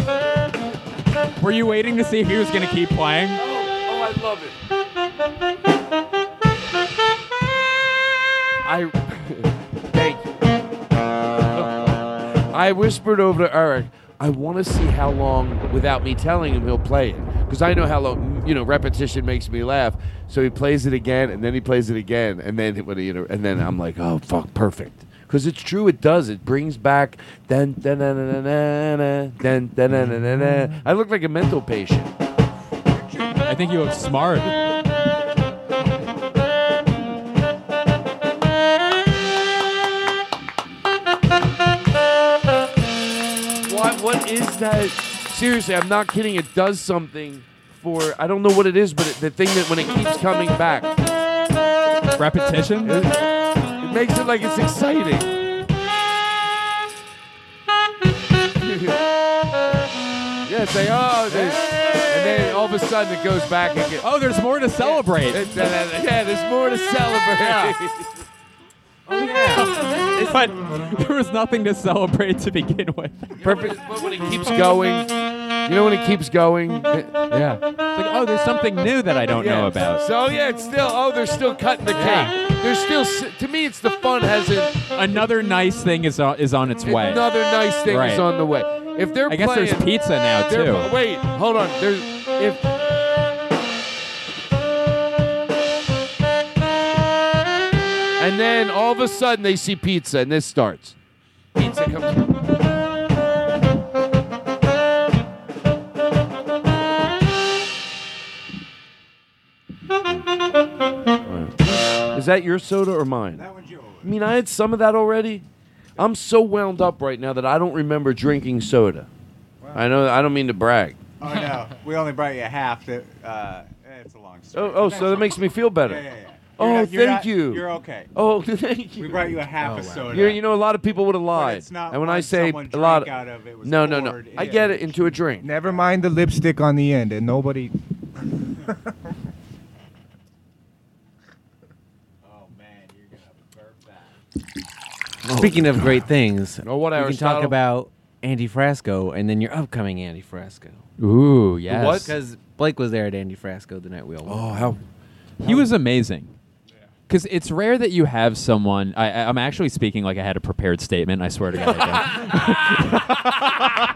long out. Were you waiting to see if he was going to keep playing? Oh, I love it. I thank you. I whispered over to Eric, I want to see how long without me telling him he'll play it because I know how long you know repetition makes me laugh. So he plays it again, and then he plays it again, and then when he, and then I'm like, oh fuck, perfect. Because it's true, it does. It brings back then then then then then then then. I look like a mental patient. I think you look smart. What, what is that? Seriously, I'm not kidding. It does something for I don't know what it is, but it, the thing that when it keeps coming back, repetition. It, it makes it like it's exciting. yeah, say oh, this, and then all of a sudden it goes back again. Oh, there's more to celebrate. Yeah, uh, yeah, there's more to celebrate. Oh yeah. But there was nothing to celebrate to begin with. Perfect. But when it keeps going, you know when it keeps going. Yeah. It's like oh, there's something new that I don't know about. So yeah, it's still. Oh, they're still cutting the cake. There's still. s- To me, it's the fun hasn't. Another nice thing is on, is on its way. Another nice thing Right. is on the way. If they're I guess there's playing- pizza now, they're- too. Wait, hold on. There's if. And then all of a sudden they see pizza and this starts. Pizza comes. Is that your soda or mine? That one's yours. I mean, I had some of that already. I'm so wound up right now that I don't remember drinking soda. I know. I don't mean to brag. Oh no, we only brought you half. That uh, it's a long story. Oh, oh so that makes me feel better. Yeah, yeah, yeah. Oh, You're not- thank you're not- you. You're okay. Oh, thank you. We brought you a Oh, Oh, half a soda. You, you know, a lot of people would have lied. it's not and when one I say someone a lot, drank out of, it was no, no, no. poured I in. get it into a drink. Never mind the lipstick on the end, and nobody. Speaking of great things, Oh, what, we can Aristotle? talk about Andy Frasco and then your upcoming Andy Frasco. Ooh, yes. what? Because Blake was there at Andy Frasco the night we all went. Oh, how He was amazing. Because it's rare that you have someone. I, I- I'm actually speaking like I had a prepared statement. I swear to God.